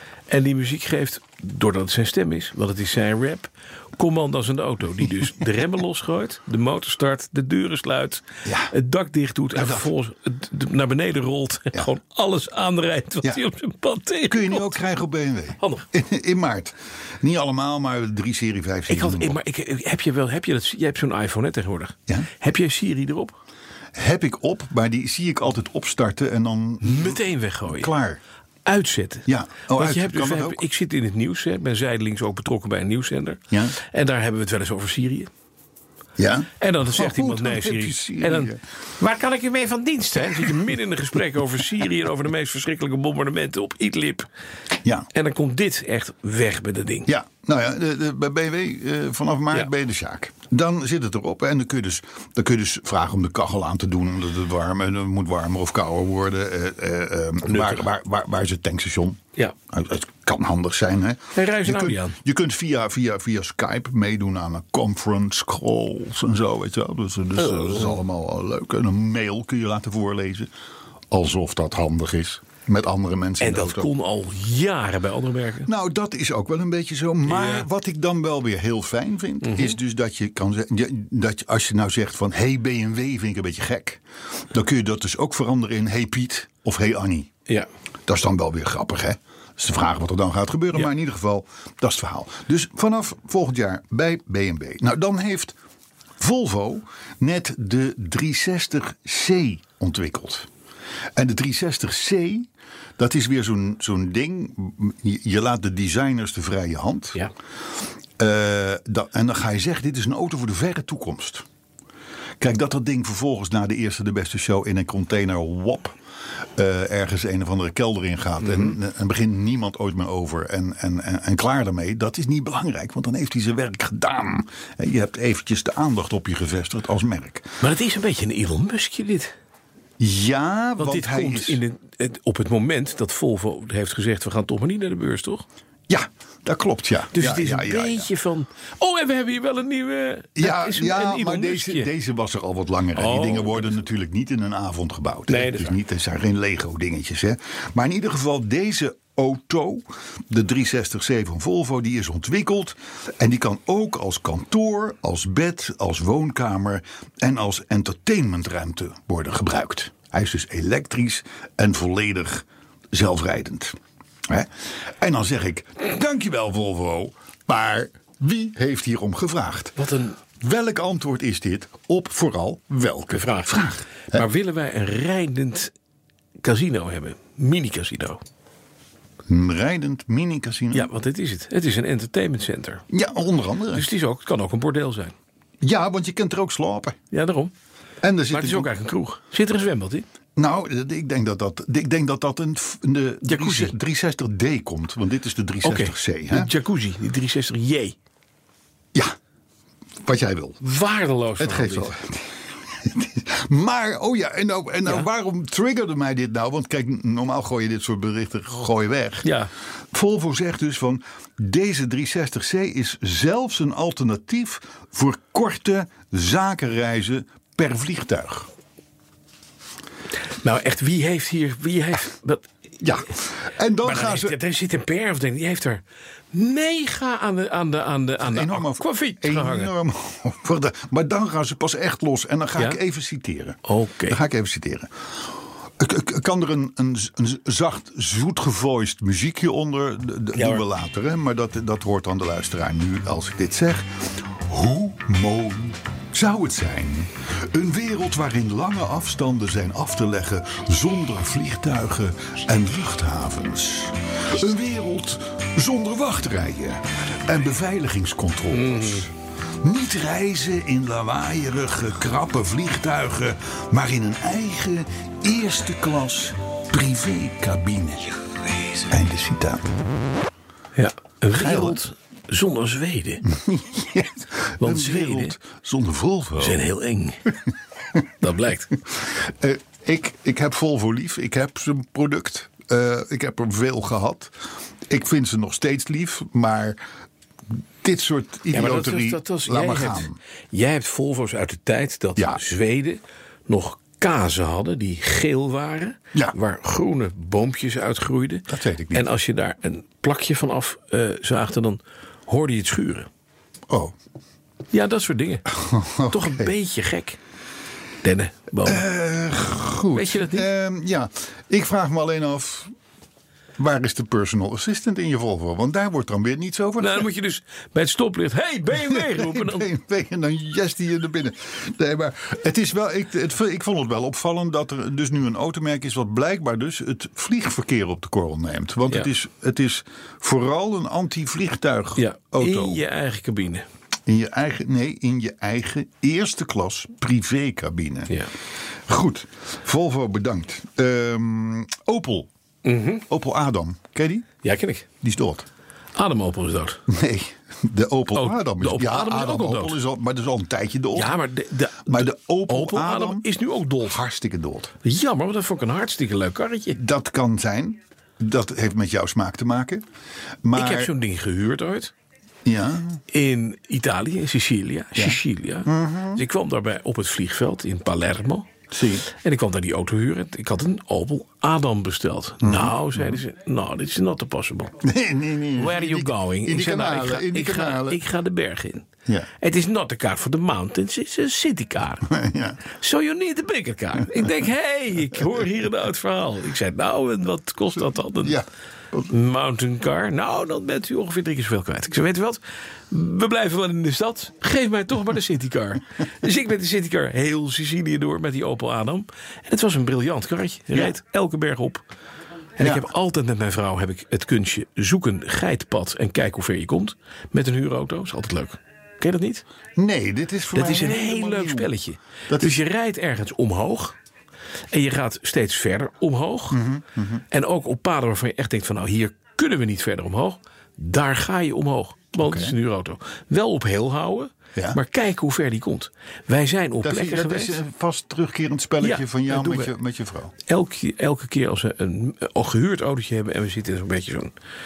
En die muziek geeft, doordat het zijn stem is, want het is zijn rap, commando's aan de auto. Die dus de remmen losgooit, de motor start, de deuren sluit, Ja. het dak dicht doet en vervolgens het- de- naar beneden rolt. En gewoon alles aanrijdt wat Ja. hij op zijn pad tegenkomt. Kun je nu ook krijgen op BMW. Handig. In, in maart. Niet allemaal, maar drie serie, vijf serie. Ik had, noem ik- maar maar ik, ik- heb je wel, heb je dat, jij hebt zo'n iPhone hè, tegenwoordig. Ja. Heb jij Siri erop? op. Heb ik op, maar die zie ik altijd opstarten en dan Meteen weggooien. klaar. Uitzetten. Ja. Oh, Want uit. je hebt Kan dus, we dat hebben- ook? ik zit in het nieuws, hè, ben zijdelings ook betrokken bij een nieuwszender. Ja. En daar hebben we het wel eens over Syrië. Ja? En dan zegt Oh, goed, iemand, dan nee, heb Syrië. je Syrië. En dan, waar kan ik u mee van dienst zijn? Dan zit je midden in een gesprek over Syrië... en over de meest verschrikkelijke bombardementen op Idlib. Ja. En dan komt dit echt weg bij dat ding. Ja, nou ja, de, de- bij BW eh, vanaf maart Ja. ben je de Sjaak. Dan zit het erop en dan kun, je dus, dan kun je dus vragen om de kachel aan te doen... omdat het warm en het moet warmer of kouder worden. eh, eh, eh, waar, waar, waar, waar is het tankstation? Ja. Het- Het kan handig zijn, hè? Hey, Ruijs en je, kunt, Audi aan. je kunt via, via, via Skype meedoen aan een conference calls en zo, weet je wel. Dus, dus Oh. dat is allemaal wel leuk. En een mail kun je laten voorlezen. Alsof dat handig is. Met andere mensen En in de dat auto. kon al jaren bij andere merken. Nou, dat is ook wel een beetje zo. Maar Ja. wat ik dan wel weer heel fijn vind, is dus dat je kan zeggen. je- Dat je, als je nou zegt van hey BMW vind ik een beetje gek. Dan kun je dat dus ook veranderen in hey Piet of hey Annie. Ja. Dat is dan wel weer grappig, hè? Dat is de vraag wat er dan gaat gebeuren. Maar in ieder geval, dat is het verhaal. Dus vanaf volgend jaar bij BMW. Nou, dan heeft Volvo net de 360C ontwikkeld. En de 360C, dat is weer zo'n zo'n ding. Je, je laat de designers de vrije hand. Ja. Eh, da- en dan ga je zeggen, dit is een auto voor de verre toekomst. Kijk, dat dat ding vervolgens na de eerste de beste show in een container wop eh, ergens een of andere kelder in gaat. Mhm. en, en begint niemand ooit meer over en, en, en, en klaar daarmee. Dat is niet belangrijk, want dan heeft hij zijn werk gedaan. En je hebt eventjes de aandacht op je gevestigd als merk. Maar het is een beetje een Elon Muskje dit. Ja, want, Want, dit hij komt is... in de- het- op het moment dat Volvo heeft gezegd... we gaan toch maar niet naar de beurs, toch? Ja, dat klopt, ja. Dus Ja, het is ja, een ja, ja. beetje van... oh, en we hebben hier wel een nieuwe... Ja, het is een- ja een maar Elon deze, Muskje. deze was er al wat langer. En Oh, die dingen worden natuurlijk niet in een avond gebouwd. hè. Nee, dat is dus waar. niet, het zijn geen Lego-dingetjes. hè. Maar in ieder geval, deze auto, de 360C van Volvo, die is ontwikkeld. En die kan ook als kantoor, als bed, als woonkamer en als entertainmentruimte worden gebruikt. Hij is dus elektrisch en volledig zelfrijdend. Hè? En dan zeg ik, dankjewel Volvo, maar wie heeft hierom gevraagd? Wat een Welk antwoord is dit op vooral welke vraag. Hè? Maar willen wij een rijdend casino hebben? Mini-casino. Een rijdend mini-casino. Ja, want dit is het. Het is een entertainment center. Ja, onder andere. Dus het, is ook, het kan ook een bordeel zijn. ja, want je kunt er ook slapen. Ja, daarom. En er zit Maar het is ook eigenlijk een kroeg. Zit er een zwembad in? Nou, ik denk dat dat, ik denk dat, dat een, f- de Jacuzzi. 360D komt. Want dit is de 360C. Oké. De hè? jacuzzi, die 360J. Ja, wat jij wil. Waardeloos. Het verhaal geeft wel. dit. Maar, oh ja, en, nou, en nou, Ja. waarom triggerde mij dit nou? Want kijk, normaal gooi je dit soort berichten gooi weg. Ja. Volvo zegt dus van, deze 360C is zelfs een alternatief... voor korte zakenreizen per vliegtuig. Nou, echt, wie heeft hier... Wie heeft, wat, Ja, en dan Maar dan gaan heeft- ze... er zit een PR-afdeling, die heeft er mega aan de, aan de, aan de, aan de Enorm over, akkefiet gehangen. enorm over de- Maar dan gaan ze pas echt los. En dan ga Ja? ik even citeren. Oké. Dan ga ik even citeren. Ik- ik- Kan er een, een, z- een z- zacht, zoetgevoiced muziekje onder? D- d- Ja, doen we hoor. later, hè? maar dat, dat hoort aan de luisteraar nu als ik dit zeg. Hoe mooi Zou het zijn een wereld waarin lange afstanden zijn af te leggen zonder vliegtuigen en luchthavens? Een wereld zonder wachtrijen en beveiligingscontroles? Niet reizen in lawaaierige, krappe vliegtuigen, maar in een eigen eerste klas privécabine. Einde citaat. Ja, een wereld zonder Zweden. Oh. Want een Zweden- wereld zonder Volvo. zijn heel eng. Dat blijkt. Eh, ik, ik heb Volvo lief. Ik heb zijn product. Eh, ik heb er veel gehad. Ik vind ze nog steeds lief. Maar dit soort Ja, maar dat was- idioterie, dat was- laat jij, maar hebt, gaan. jij hebt Volvo's uit de tijd dat Ja. Zweden nog kazen hadden die geel waren. Ja. Waar groene boompjes uitgroeiden. Dat weet ik niet. En als je daar een plakje van af eh, zaagde, dan hoorde je het schuren. Oh, Ja, dat soort dingen. Toch een Oké. Eh, beetje gek. Dennen, bomen. goed. Weet je dat niet? Ehm, ja, ik vraag me alleen af... Waar is de personal assistant in je Volvo? Want daar wordt dan weer niets over nou, dan moet je dus bij het stoplicht... hey, BMW roepen. Dan, BMW en dan jest hij je naar binnen. Nee, maar het is wel, ik, het, ik vond het wel opvallend dat er dus nu een automerk is... wat blijkbaar dus het vliegverkeer op de korrel neemt. Want Ja. het, is, het is vooral een ja, anti-vliegtuigauto. in je eigen cabine. In je eigen, nee, in je eigen eerste klas privécabine. Ja. Goed, Volvo bedankt. Ehm, Opel. Mhm. Opel Adam, ken je die? Ja, ken ik. Die is dood. Adam Opel is dood. Nee, de Opel Oh, Adam is, de Opel ja, Adam is ook al Opel dood. Is al, maar dat is al een tijdje dood. Ja, maar de, de, Maar de Opel, Adam, Adam is nu ook dood. Hartstikke dood. Jammer, want dat vond ik een hartstikke leuk karretje. Dat kan zijn. Dat heeft met jouw smaak te maken. Maar, Ik heb zo'n ding gehuurd ooit. Ja, In Italië, in Sicilia. Sicilia. Dus ik kwam daarbij op het vliegveld in Palermo. Mhm. zie. En ik kwam daar die auto huren. Ik had een Opel Adam besteld. Mhm. Nou, zeiden ze, nou, dit is not possible. Nee, nee, nee. Where are you In die- going? In Ik die zei, nou, kanalen. ik ga, in die ik, ga, kanalen. ik ga de berg in. Ja. Het is not a car for the mountains, it's a city car. ja. So you need a bigger car. Ik denk, hé, hey, ik hoor hier een oud verhaal. Ik zei, nou, en wat kost dat dan? Een Ja. mountain car? Nou, dan bent u ongeveer drie keer zoveel kwijt. Ik zei, weet u wat? We blijven wel in de stad. Geef mij toch maar de citycar. dus ik met de citycar heel Sicilië door met die Opel Adam. En het was een briljant karretje. Je Ja. reed elke berg op. En Ja. ik heb altijd met mijn vrouw heb ik het kunstje zoek een geitpad en kijk hoe ver je komt. Met een huurauto. is altijd leuk. Ken je dat niet? Nee, dit is voor Dat mij is een heel helemaal leuk nieuw. spelletje. Dat dus is- je rijdt ergens omhoog. En je gaat steeds verder omhoog. Mhm, En ook op paden waarvan je echt denkt van nou hier kunnen we niet verder omhoog. Daar ga je omhoog. Want het is een huurauto. Wel op heel houden. Ja. Maar kijk hoe ver die komt. Wij zijn op Dat, is- plekken dat geweest. is een vast terugkerend spelletje Ja, van jou dat doen met we. je, met je vrouw. elke, elke keer als we een, een gehuurd autootje hebben en we zitten in zo'n beetje zo'n